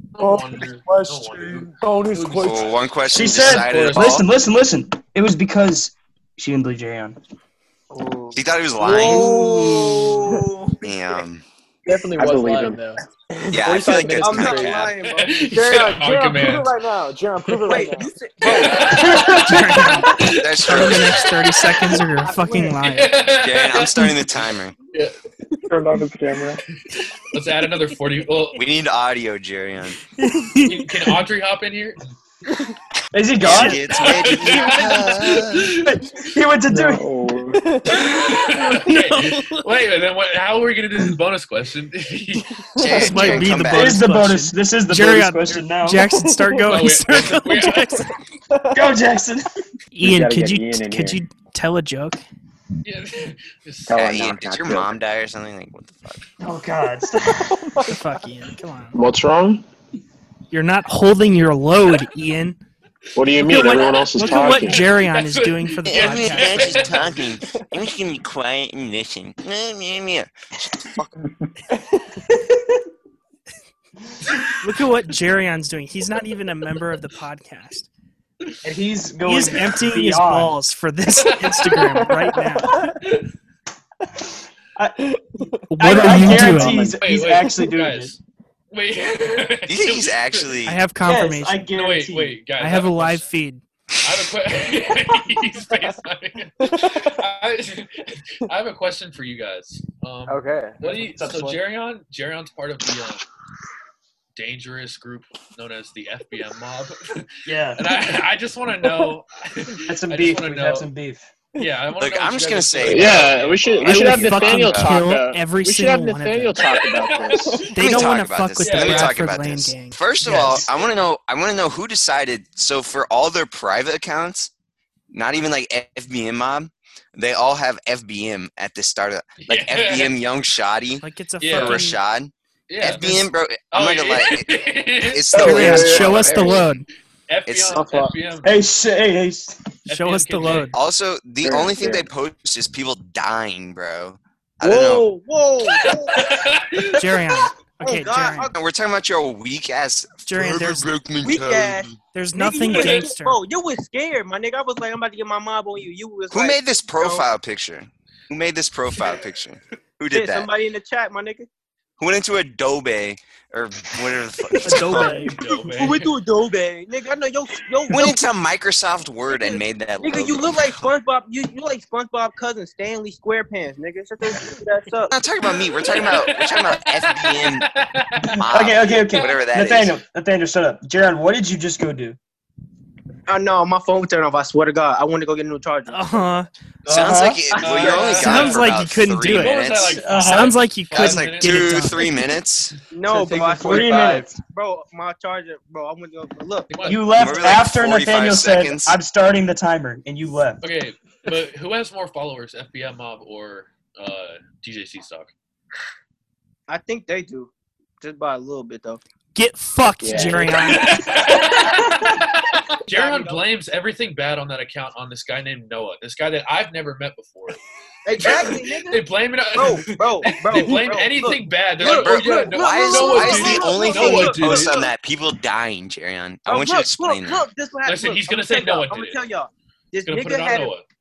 No wonder. No wonder. Question. Bonus Well, question. one question She said- decided it all. Listen, listen, listen. It was because she didn't believe Jerion. He thought he was lying. Damn. Definitely I was believe lying him. though. Yeah, I feel like that's I'm not not cap. lying, bro. Said Jerion, on Jerion, prove it command. right now. Jerion, prove it right Wait, now. you said, bro, That's Over true. the next 30 seconds or you're fucking lying. Jaren, I'm starting the timer. Turn on his camera. Let's add another forty. Well, We need audio, Jerion. can can Audrey hop in here? Is he gone? It's magic. He went to do it. No. Wait, and then what, how are we gonna do this bonus question? Jaren, might Jaren, be come the back. It bonus. is the question. bonus. This is the Jerion, bonus question now. Jackson, start Oh, going. wait, Start wait, going, wait. Jackson. Go, Jackson. Ian, gotta could get you Ian in could here. you tell a joke? Yeah. Just- Oh, Yeah, no, Ian, did not your good. mom die or something? Like, what the fuck? Oh God. Fuck Ian, come on. What's wrong? You're not holding your load, Ian. What do you mean? at what- Everyone else is Look at what talking. Jerion is doing for the Yeah, I'm yeah. podcast. just talking. I'm just gonna be quiet and listen. Meh, meh, meh. Look at what Jerion's doing. He's not even a member of the podcast. And he's going. He's emptying his beyond. balls for this Instagram right now. I, What I, are I you guarantee doing? he's, Wait, he's wait, actually doing guys. this. Wait. Do you think he's actually? I have confirmation. Yes, I I, No, wait, guarantee. wait, guys. have a question. live feed. I have a question. he's FaceTiming. I, I have a question for you guys. Um, Okay. What do you? So That's what- Jerion, Jerion's part of the uh, dangerous group known as the FBM mob, Yeah. and I, I just want to know. Had some I just beef. wanna We've had know- some beef. Yeah, I want Look, know. what I'm you just guys gonna are say- doing. Yeah, we should. I We should would have Nathaniel fucking talk. kill uh, every we should have single one of Nathaniel talk about this. They Let me don't talk want to about fuck this. with Yeah, the Let me talk Bradford about Lane this. gang. First of Yes. all, I want to know. I want to know who decided. So for all their private accounts, not even like FBM mob, they all have FBM at the start of like Yeah. FBM Young Shoddy Like it's a or Yeah. fucking. Rashad. Yeah, FBM, bro. I'm oh, not gonna lie. it- It's the Oh, Jerion, yeah, yeah, yeah. show us the load. It's- FBM. FBM. Hey, sh- hey, hey. sh- Show us the FBM. load. Also, the Sure, only thing sure. they post is people dying, bro. I don't know. whoa, Jerion. Okay, Oh, God, Jerion. And we're talking about your weak ass. Jerion, there's Weak ass. there's nothing Nigga, you- gangster. Bro, you was scared, my nigga. I was like, I'm about to get my mob on you. You was Who like, made this profile picture? Who made this profile picture? Who shit, did that? somebody in the chat, my nigga. Who went into Adobe or whatever the fuck? it's called? Adobe. Who went through Adobe, nigga? I know yo, yo, Who went into Microsoft Word and made that? nigga. You logo? look like SpongeBob. You you like SpongeBob cousin Stanley SquarePants, nigga. Shut those stupid ass up. We're not talking about me. We're talking about we're talking about FBM. mob, Okay, okay, okay. Ah, Whatever that is. Nathaniel, Nathaniel, shut up. Jaron, what did you just go do? I know my phone turned off. I swear to God, I want to go get a new charger. Uh huh. Sounds Uh-huh. like it. Well, you only got it Sounds for like about you couldn't three do it. What was Minutes. that like? Uh-huh. Sounds like you That was couldn't like get it two, done. three minutes. No, Should take bro, I you three swear to God. minutes. bro, my charger, bro. I want to go look. Come on. You left We're like after 45 Nathaniel seconds. said, "I'm starting the timer," and you left. Okay, but who has more followers, FBM Mob or uh, DJ Stock? I think they do, just by a little bit though. Get fucked, Yeah. Jerion. Jaron blames everything bad on that account on this guy named Noah, this guy that I've never met before. Exactly, They blame it. Bro, bro, bro. They blame bro, anything look. bad. They're Look, like, oh, look, yeah, look, no, Why is, no why one is did it. the only No thing one you did it. post on that people dying, Jerion? Oh, I Bro, want you look, to explain look, that. look, this what happened. Listen, Look, he's I'm gonna say tell no y'all, one I'm did gonna it. tell y'all. This gonna put nigga it on had, Noah.